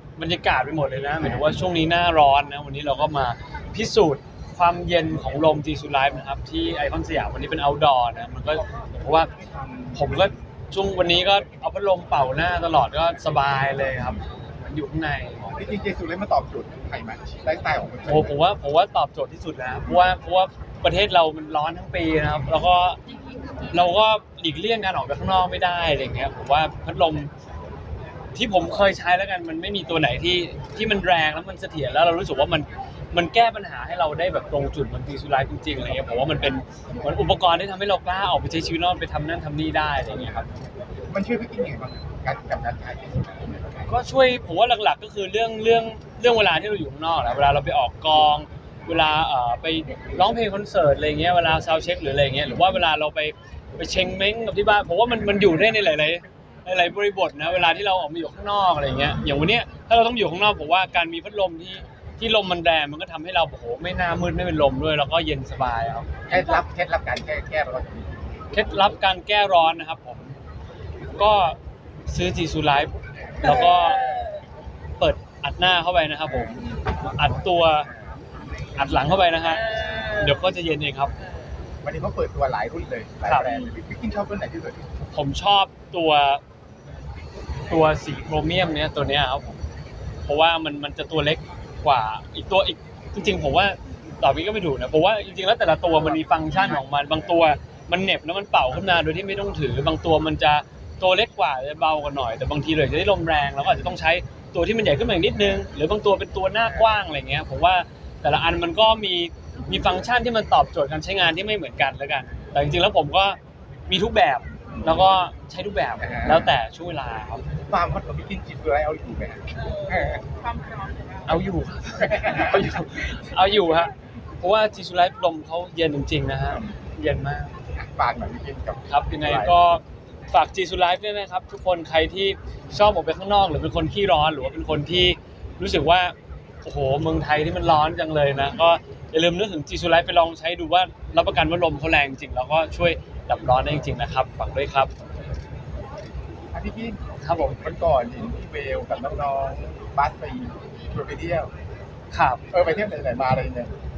บรรยากาศไปหมดเลยนะหมายถึงว่าช่วงนี้หน้าร้อนนะวันนี้เราก็มาพิสูจน์ความเย็นของลมจีซูไลฟ์นะครับที่ไอคอนสยามวันนี้เป็น outdoor นะมันก็เพราะว่าผมก็ช่วงวันนี้ก็เอาพัดลมเป่าหน้าตลอดก็สบายเลยครับ อยู่ข้างในจริงๆเจสุเลยมาตอบโจทย์ไทยไหมไลฟ์สไตล์ของคนไทยโอ้ผมว่าผมว่าตอบโจทย์ที่สุดแล้วเพราะว่าเพราะว่าประเทศเรามันร้อนทั้งปีนะครับ แล้วก็เราก็หลีกเลี่ยงการออกไปข้างนอกไม่ได้อะไรเงี้ยผมว่าพัดลมที่ผมเคยใช้แล้วกันมันไม่มีตัวไหนที่ที่มันแรงแล้วมันเสถียรแล้วเรารู้สึกว่ามันมันแก้ปัญหาให้เราได้แบบตรงจุดมันตีสุไลจริงๆอะไรเงี้ยผมว่ามันเป็นเหมือนอุปกรณ์ที่ทำให้เรากล้าออกไปใช้ชีวิตนอกไปทำนั่นทำนี่ได้อะไรเงี้ยครับ มันช่วยพี่กิ๊กยังไงบ้างการกับการขายเจสุก็ช่วยผมว่าหลักๆ ก็คือเรื่องเรื่องเรื่องเวลาที่เราอยู่ข้างนอกแหละเวลาเราไปออกกอง เวลาเอ่อไปร้องเพลงคอนเสิร์ตอะไรเงี้ยเวลาซาวเช็คหรืออะไรเงี้ยหรือว่าเวลาเราไปไปเชงเม้งกับที่บ้านผมว่ามันมันอยู่ได้ในหลายๆหลายๆบริบทนะเวลาที่เราออกมาอยู่ข้างนอกอะไรเงี้ยอย่างวันเนี้ยถ้าเราต้องอยู่ข้างนอกผมว่าการมีพัดลมที่ที่ลมมันแรงมันก็ทำให้เราโอ้โหไม่หน้ามืดไม่เป็นลมด้วย แล้วก็เย็นสบายครับเคล็ดลับเคล็ดลับการแก้แก้ร้อนเคล็ดลับการแก้ร้อนนะครับผม ก็ซื้อจีซูไลฟ์แล้วก็เปิดอัดหน้าเข้าไปนะครับผม อัดตัวอัดหลังเข้าไปนะฮะเดี๋ยวก็จะเย็นเองครับ วันนี้เขาเปิดตัวหลายรุ่นเลยหลายครับแบรนด์เลยพี่กิ๊กชอบรุ่นไหนที่สุดผมชอบตัวตัวสีโครเมียมเนี้ยตัวเนี้ยครับผมเพราะว่ามันมันจะตัวเล็กกว่าอีกตัวอีกจริงๆผมว่าตอบนี้ก็ไม่ถูกนะเพราะว่าจริงๆแล้วแต่ละตัวมันมีฟังก์ชันของมัน บางตัวมันเหน็บแล้วมันเป่าขึ้นมาโดยที่ไม่ต้องถือบางตัวมันจะ ตัวเล็กกว่าจะเบากว่าหน่อย แต่บางทีเลยจะได้ลมแรงเราก็อาจจะต้องใช้ตัวที่มันใหญ่ขึ้นมาอีกนิดนึง หรือบางตัวเป็นตัวหน้ากว้างอะไรเงี้ยผมว่าแต่ละอันมันก็มีมีฟังก์ชันที่มันตอบโจทย์การใช้งานที่ไม่เหมือนกันแล้วกัน แต่จริงๆแล้วผมก็มีทุกแบบแล้วก็ใช้ทุกแบบแล้วแต่ช่วงเวลาครับความฮอตของพี่กิ๊กจิตด้วยเอาอยู่ไหมเออความพร้อมของเราเอาอยู่ครับเอาอยู่เอาอยู่ฮะเพราะว่าจีซูไลฟ์ลมเขาเย็นจริงๆนะฮะเย็นมากฝากหน่อยพี่กิ๊กกับครับยังไงก็ ฝากจีซูไลฟ์ด้วยนะครับ ทุกคนใครที่ชอบออกไปข้างนอก หรือเป็นคนขี้ร้อนหรือว่าเป็นคนที่รู้สึกว่าโอ้โหเมืองไทยที่มันร้อนจังเลยนะ ก็อย่าลืมนึกถึงจีซูไลฟ์ไปลองใช้ดูว่ารับประกันว่าลมเขาแรงจริง แล้วก็ช่วยดับร้อนได้จริงๆนะครับฝากด้วยครับอะพี่กิ๊กครับผมวันก่อนเห็นพี่เบลกับน้องๆบัสไปชวนไปเที่ยวครับเออไปเที่ยวไหนๆมาอะไรเนี่ย